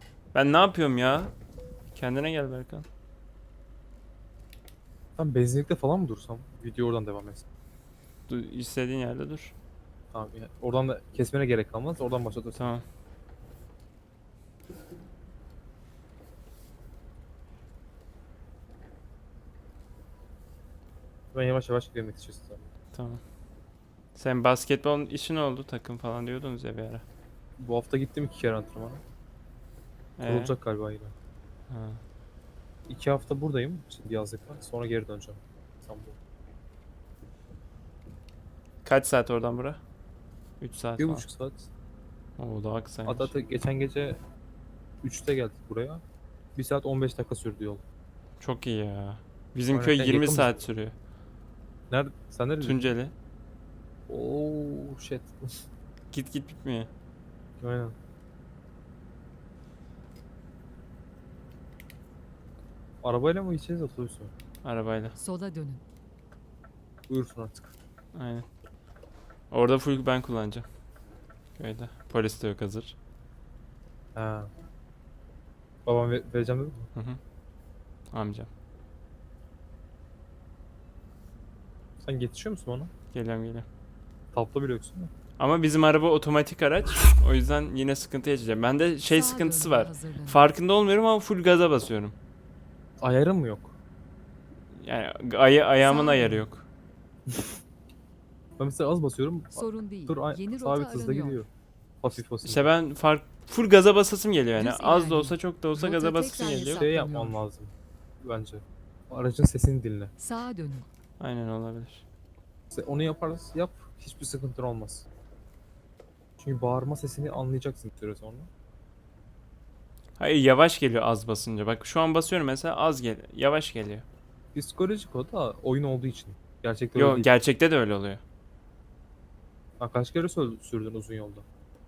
Ben ne yapıyorum ya? Kendine gel Berkan. Ben benzinlikte falan mı dursam? Video oradan devam etsin. Du istediğin yerde dur. Tamam yani oradan da kesmene gerek kalmaz. Oradan başlatırsın. Tamam. Ben yavaş yavaş gidiyorum yetişirsin zaten. Tamam. Sen basketbol işi ne oldu? Takım falan diyordunuz ya bir ara. Bu hafta gittim iki kere antrenmana. Ee? Kurulacak galiba yine. Ha. İki hafta buradayım şimdi yazlıkta. Sonra geri döneceğim. İstanbul. Kaç saat oradan bura? 3 saat Bir falan. buçuk saat. Oo daha kısaymış. Hatta geçen gece 3'te geldik buraya. 1 saat 15 dakika sürdü yol. Çok iyi ya. Bizim Aynen, köy sen 20 yakın saat sürüyor. Nerede? Sen nerede? Tunceli. Oh shit. Git git bitmiyor. Aynen. Arabayla mı gideceğiz otobüs mü? Arabayla. Sola dönün. Buyursun artık. Aynen. Orada full ben kullanacağım. Köyde. Polis de yok hazır. Ha. Babam ve- vereceğim dedi mi? Hı hı. Amcam. Sen yetişiyor musun ona? Geliyorum geliyorum. Tapta bile yoksun mu? Ama bizim araba otomatik araç. O yüzden yine sıkıntı yaşayacağım. Bende şey Sağa sıkıntısı var. hazırlanın. Farkında olmuyorum ama full gaza basıyorum. Ayarın mı yok? Yani aya ayağımın Sağ ayarı yok. Ben mesela az basıyorum. Sorun değil. Dur ay- Yeni sabit rota hızda aranıyor. gidiyor. Hafif basıyor. İşte ben fark full gaza basasım geliyor yani. Düz Az da ilerleyin. olsa çok da olsa Rota gaza tekrar basasım geliyor. şey yapman lazım. Bence. Aracın sesini dinle. Sağa dönün. Aynen olabilir. Onu yaparız. Yap. Hiçbir sıkıntın olmaz. Çünkü bağırma sesini anlayacaksın bir süre sonra. Hayır yavaş geliyor az basınca. Bak şu an basıyorum mesela az gel yavaş geliyor. Psikolojik o da oyun olduğu için. Gerçekte öyle Yok değil. gerçekte de öyle oluyor. Ha, kaç kere sür- sürdün uzun yolda?